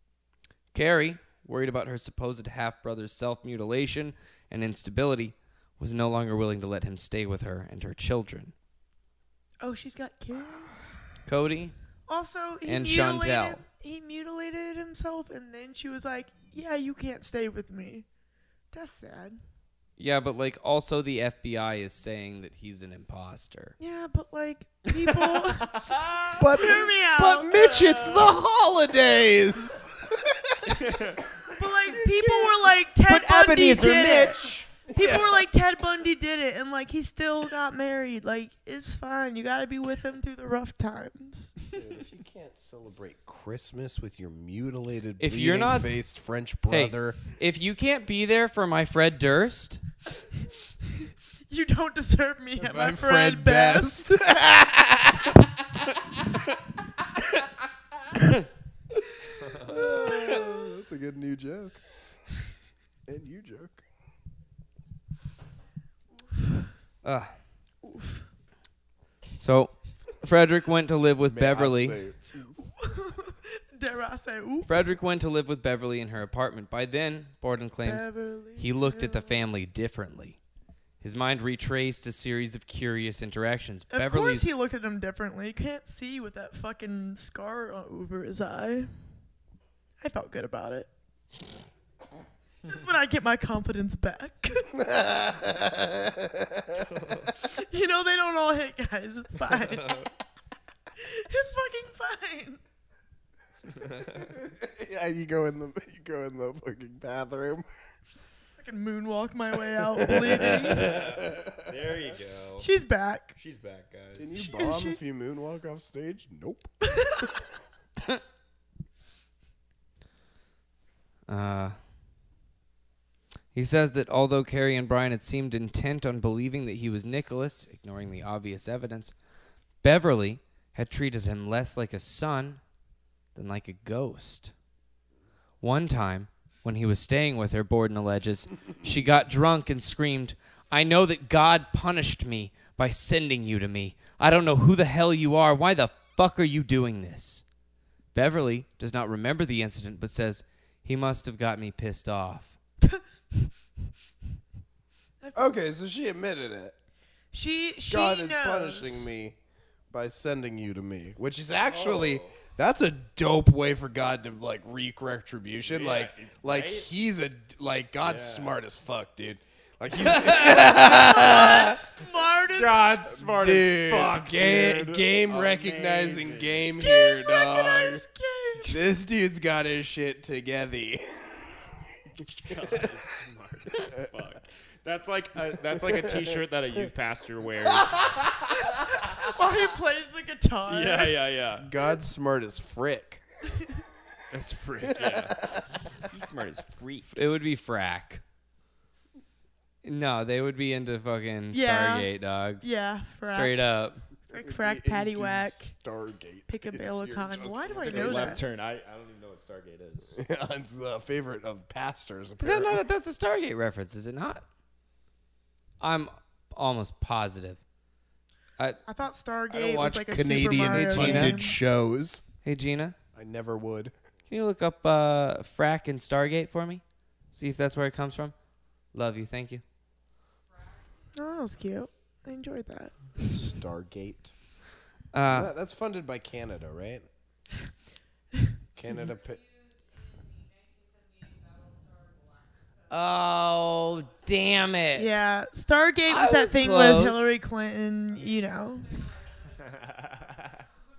Carrie, worried about her supposed half brother's self mutilation and instability, was no longer willing to let him stay with her and her children. Oh, she's got kids. Cody, Also, he And mutilated, Chantel. He mutilated himself, and then she was like, "Yeah, you can't stay with me." That's sad. Yeah, but like also the FBI is saying that he's an imposter. Yeah, but like people, But Hear me out. but Mitch, it's the holidays. but like people were like Ted But Bundy Ebenezer did Mitch. it. People were like Ted Bundy did it, and like he still got married. Like it's fine. You got to be with him through the rough times. Dude, if you can't celebrate Christmas with your mutilated, If you're not- faced French Hey, brother, if you can't be there for my Fred Durst, You don't deserve me, at my, friend. Best. Best. that's a good new joke. And you joke. uh, so Frederick went to live with Beverly. Dare I say, ooh, Frederick went to live with Beverly in her apartment. By then, Borden claims Beverly he looked at the Hills. family differently. His mind retraced a series of curious interactions. Of Beverly's course, he looked at him differently. You can't see with that fucking scar o- over his eye. I felt good about it. That's when I get my confidence back. you know, they don't all hit guys. It's fine. it's fucking fine. yeah, you go in the you go in the fucking bathroom. I can moonwalk my way out bleeding. There you go. She's back. She's back, guys. Can you She- bomb she- if you moonwalk off stage? Nope. Uh, he says that although Carrie and Brian had seemed intent on believing that he was Nicholas, ignoring the obvious evidence, Beverly had treated him less like a son than like a ghost. One time, when he was staying with her, Borden alleges, she got drunk and screamed, I know that God punished me by sending you to me. I don't know who the hell you are. Why the fuck are you doing this? Beverly does not remember the incident but says, He must have got me pissed off. Okay, so she admitted it. She she God is knows. punishing me by sending you to me, which is actually that's a dope way for God to like wreak retribution. like, like he's a like God's smart as fuck, dude. Like he's Smartest God, smart dude, as fuck, ga- dude. game recognizing game here, dog. recognized kid. This dude's got his shit together. God is smart as fuck. That's like a, that's like a T-shirt that a youth pastor wears. While he plays the guitar. yeah, yeah, yeah. God's smart as frick. That's freak. Yeah, he's smart as freak. It would be frack. No, they would be into fucking Yeah. Stargate, dog. Yeah, frack. Straight up. Frick, frack, patty whack, Stargate. pick up is your Illicon. Why do I Take a know left that? turn. I, I don't even know what Stargate is. it's a favorite of pastors. Is that Apparently. not a, that's a Stargate reference, is it not? I'm almost positive. I, I thought Stargate I watch was like a Canadian E Super Mario funded funded game. shows. hey, Gina, I never would. can you look up uh, frack and Stargate for me? See if that's where it comes from. Love you. Thank you. Oh, that was cute. I enjoyed that. Stargate. Uh, that's funded by Canada, right? Canada. Pi- oh, damn it. Yeah, Stargate I was that was thing close. with Hillary Clinton. You know,